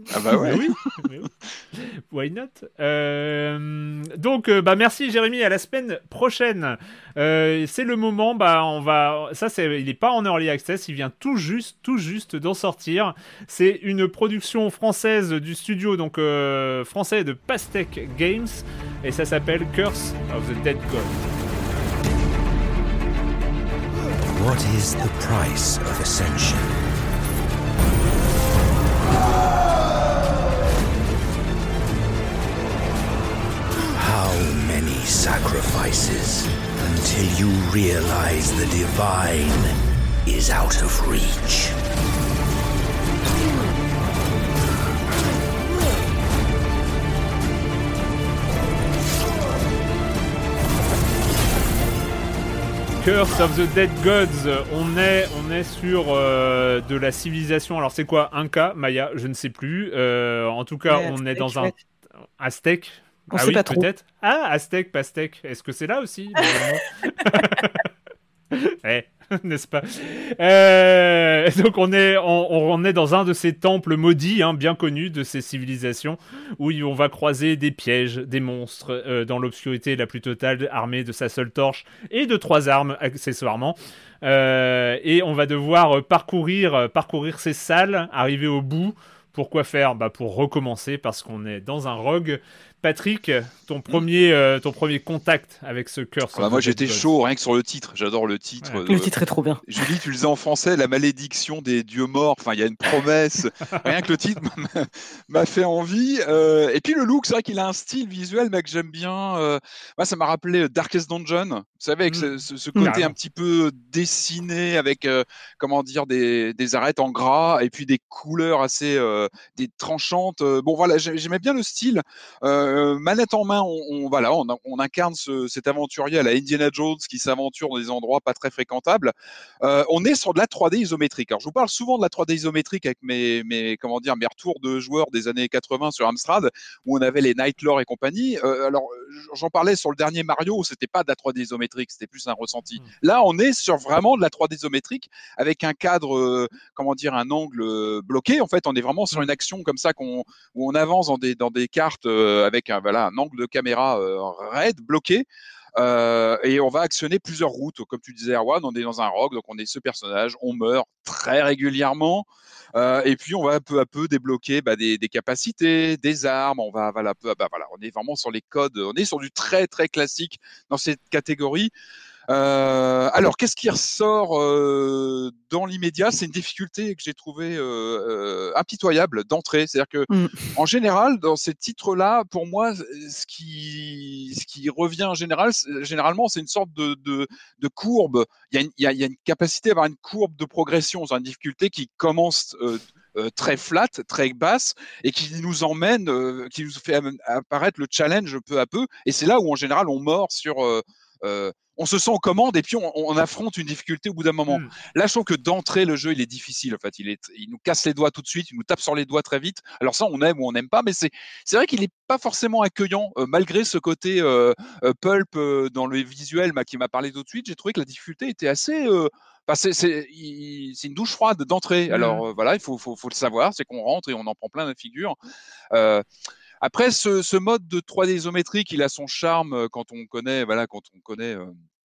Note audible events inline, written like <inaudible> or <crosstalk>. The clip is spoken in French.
Ah bah ouais. <laughs> Oui. Why not? Euh, Donc, euh, bah merci Jérémy, à la semaine prochaine. Euh, c'est le moment, bah on va. Ça, il n'est pas en early access, il vient tout juste, tout juste d'en sortir. C'est une production française du studio, donc euh, français de Pastèque Games, et ça s'appelle Curse of the Dead God. Sacrifices until you realize the divine is out of reach? Curse of the Dead Gods, on est, on est sur euh, de la civilisation. Alors c'est quoi? Inca, Maya, je ne sais plus. Euh, en tout cas, Ouais, on est dans un. Aztèque. On ah sait oui, pas trop. peut-être. Ah, Aztèque, Pastèque. Est-ce que c'est là aussi <laughs> Eh, <laughs> n'est-ce pas Euh, Donc on est, on, on est dans un de ces temples maudits, hein, bien connus de ces civilisations, où on va croiser des pièges, des monstres, euh, dans l'obscurité la plus totale, armé de sa seule torche et de trois armes accessoirement. Euh, et on va devoir parcourir, parcourir ces salles, arriver au bout. Pourquoi faire? Bah Pour recommencer, parce qu'on est dans un rogue. Patrick, ton premier, euh, ton premier contact avec ce curse. Bah, of moi the j'étais chaud rien que sur le titre. J'adore le titre. Ouais. de- Le titre est trop bien. Julie, tu le disais en français, la malédiction des dieux morts. Enfin, il y a une promesse. <laughs> Rien que le titre m'a- fait envie. Euh, et puis le look, c'est vrai qu'il a un style visuel, mec, j'aime bien. Euh, moi, ça m'a rappelé Darkest Dungeon. Vous savez, avec ce, ce- ce côté un petit peu dessiné, avec euh, comment dire des, des arêtes en gras et puis des couleurs assez euh, des tranchantes. Euh, Bon, voilà, j'ai- j'aimais bien le style. Euh, manette en main, on, voilà, on, on incarne ce- cet aventurier à la Indiana Jones qui s'aventure dans des endroits pas très fréquentables. Euh, on est sur de la 3D isométrique. Alors, je vous parle souvent de la 3D isométrique avec mes, comment dire, mes retours de joueurs des années 80 sur Amstrad, où on avait les Nightlore et compagnie. Euh, alors, j'en parlais sur le dernier Mario, c'était pas de la 3D isométrique, c'était plus un ressenti. Mm. Là, on est sur vraiment de la 3D isométrique avec un cadre, euh, comment dire, un angle euh, bloqué. En fait, on est vraiment sur une action comme ça qu'on, où on avance dans des, dans des cartes euh, avec un, voilà, un angle de caméra raide, bloqué. Euh, et on va actionner plusieurs routes. Comme tu disais, Erwan, on est dans un rogue, donc on est ce personnage, on meurt très régulièrement. Euh, et puis on va peu à peu débloquer bah, des, des capacités, des armes. On va voilà, peu peu, voilà, on est vraiment sur les codes. On est sur du très très classique dans cette catégorie. Euh, alors, qu'est-ce qui ressort euh, dans l'immédiat? C'est une difficulté que j'ai trouvée euh, impitoyable d'entrée. C'est-à-dire que, Mm. en général, dans ces titres-là, pour moi, ce qui, ce qui revient en général, c'est- généralement, c'est une sorte de, de, de courbe. Il y, a une, il, y a, il y a une capacité à avoir une courbe de progression sur une difficulté qui commence euh, très flat, très basse, et qui nous emmène, euh, qui nous fait apparaître le challenge peu à peu. Et c'est là où, en général, on mord sur. euh, on se sent en commande et puis on, on affronte une difficulté au bout d'un moment. Mm. Là, je trouve que d'entrée, le jeu, il est difficile. En fait, il, est, il nous casse les doigts tout de suite, il nous tape sur les doigts très vite. Alors ça, on aime ou on n'aime pas, mais c'est vrai qu'il n'est pas forcément accueillant, euh, malgré ce côté euh, euh, pulp dans le visuel bah, qui m'a parlé tout de suite. J'ai trouvé que la difficulté était assez... c'est une douche froide d'entrée. Mhm. Alors euh, voilà, il faut, faut, faut le savoir, c'est qu'on rentre et on en prend plein la figure. Euh, Après, ce, ce mode de 3D isométrique, il a son charme quand on connaît, voilà, quand on connaît. euh,